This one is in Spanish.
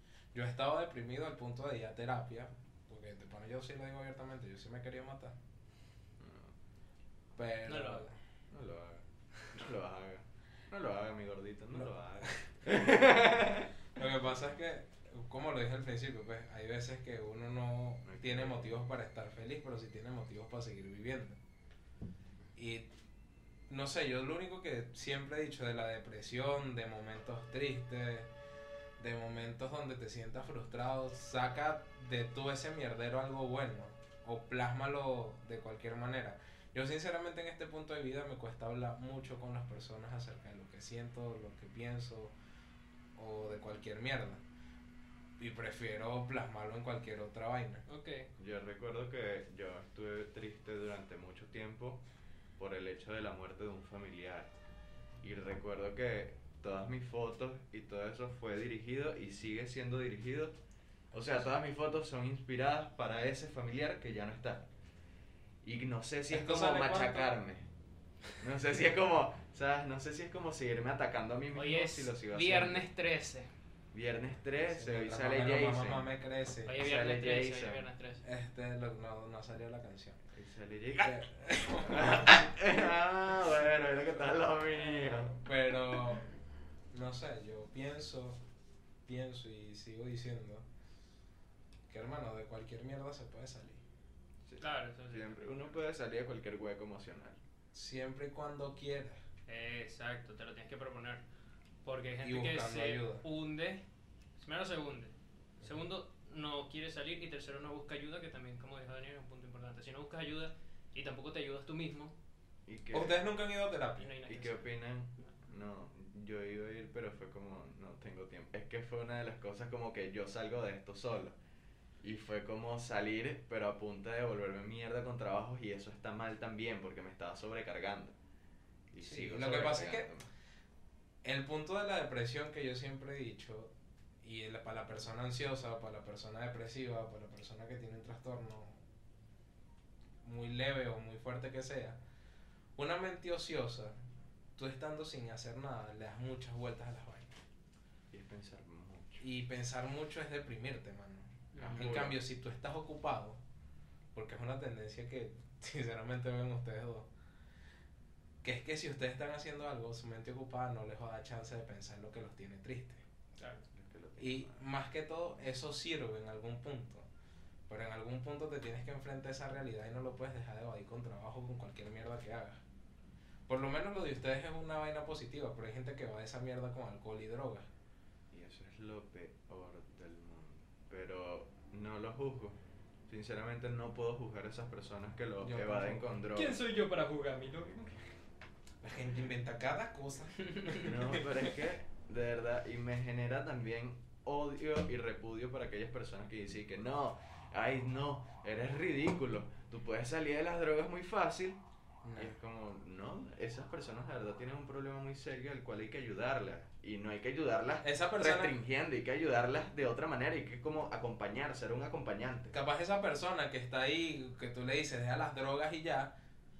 Yo he estado deprimido al punto de ir a terapia, porque de pana yo sí lo digo abiertamente, yo sí me quería matar. Pero... No lo hagas. No, no lo hagas. No lo hagas. No lo hagas, mi gordito. No, No. lo hagas. Lo que pasa es que, como lo dije al principio, pues hay veces que uno no tiene motivos para estar feliz, pero sí tiene motivos para seguir viviendo. Y no sé, yo lo único que siempre he dicho de la depresión, de momentos tristes, de momentos donde te sientas frustrado, saca de tú ese mierdero algo bueno o plásmalo de cualquier manera. Yo sinceramente en este punto de vida me cuesta hablar mucho con las personas acerca de lo que siento, lo que pienso o de cualquier mierda. Y prefiero plasmarlo en cualquier otra vaina. Ok. Yo recuerdo que yo estuve triste durante mucho tiempo por el hecho de la muerte de un familiar. Y recuerdo que todas mis fotos y todo eso fue dirigido y sigue siendo dirigido. O sea, todas mis fotos son inspiradas para ese familiar que ya no está. Y no sé si es ¿Esto como sale cuánto? machacarme. No sé si es como, ¿sabes? No sé si es como seguirme atacando a mí mismo Hoy si lo es sigo haciendo. viernes 13. Viernes 13, hoy Mientras sale más me- más- Jason. más me crece. Hoy es Sale viernes 13. Hoy Jason. es viernes 13. Este, lo- no, no salió la canción. Hoy sale ¡Ah! Jason. Pero- ah, bueno, mira que tal lo mío. Pero, no sé, yo pienso, pienso y sigo diciendo que, hermano, de cualquier mierda se puede salir. Sí. Claro, eso sí. Siempre. Uno puede salir de cualquier hueco emocional. Siempre y cuando quiera. Exacto, te lo tienes que proponer. Porque hay Y gente que buscando se ayuda. hunde. Primero se hunde. Segundo, no quiere salir. Y tercero, no busca ayuda, que también, como dijo Daniel, es un punto importante. Si no buscas ayuda y tampoco te ayudas tú mismo, ¿Y qué, ¿Ustedes nunca han ido a no hay terapia? nada ¿Y que qué hacer. opinan? No, yo iba a ir, pero fue como, no tengo tiempo. Es que fue una de las cosas como que yo salgo de esto solo. Y fue como salir, pero a punta de volverme mierda con trabajos. Y eso está mal también, porque me estaba sobrecargando. Y Sí, sigo lo que pasa es que- sobrecargándome. El punto de la depresión que yo siempre he dicho, y el- para la persona ansiosa, para la persona depresiva, para la persona que tiene un trastorno muy leve o muy fuerte que sea, una mente ociosa, tú estando sin hacer nada, le das muchas vueltas a las vainas. Y es pensar mucho. Y pensar mucho es deprimirte, mano. Ajá. En cambio, si tú estás ocupado, porque es una tendencia que sinceramente ven ustedes dos, que es que si ustedes están haciendo algo, su mente ocupada no les va a dar chance de pensar lo que los tiene tristes. Claro. Es que lo tengo Y mal. más que todo, eso sirve en algún punto. Pero en algún punto te tienes que enfrentar a esa realidad y no lo puedes dejar de evadir con trabajo, con cualquier mierda que hagas. Por lo menos lo de ustedes es una vaina positiva, pero hay gente que va de esa mierda con alcohol y drogas. Y eso es lo peor del mundo. Pero no lo juzgo. Sinceramente no puedo juzgar a esas personas que lo Yo evaden tampoco. con ¿Quién drogas. soy yo para jugar, mi loco? La gente inventa cada cosa. No, pero es que, de verdad, y me genera también odio y repudio para aquellas personas que dicen que no, ay no, eres ridículo. Tú puedes salir de las drogas muy fácil. Y Eh, es como, no, esas personas de verdad tienen un problema muy serio al cual hay que ayudarlas. Y no hay que ayudarlas Esa persona, restringiendo, hay que ayudarlas de otra manera, hay que como acompañar, ser un acompañante. capaz esa persona que está ahí, que tú le dices, deja las drogas y ya,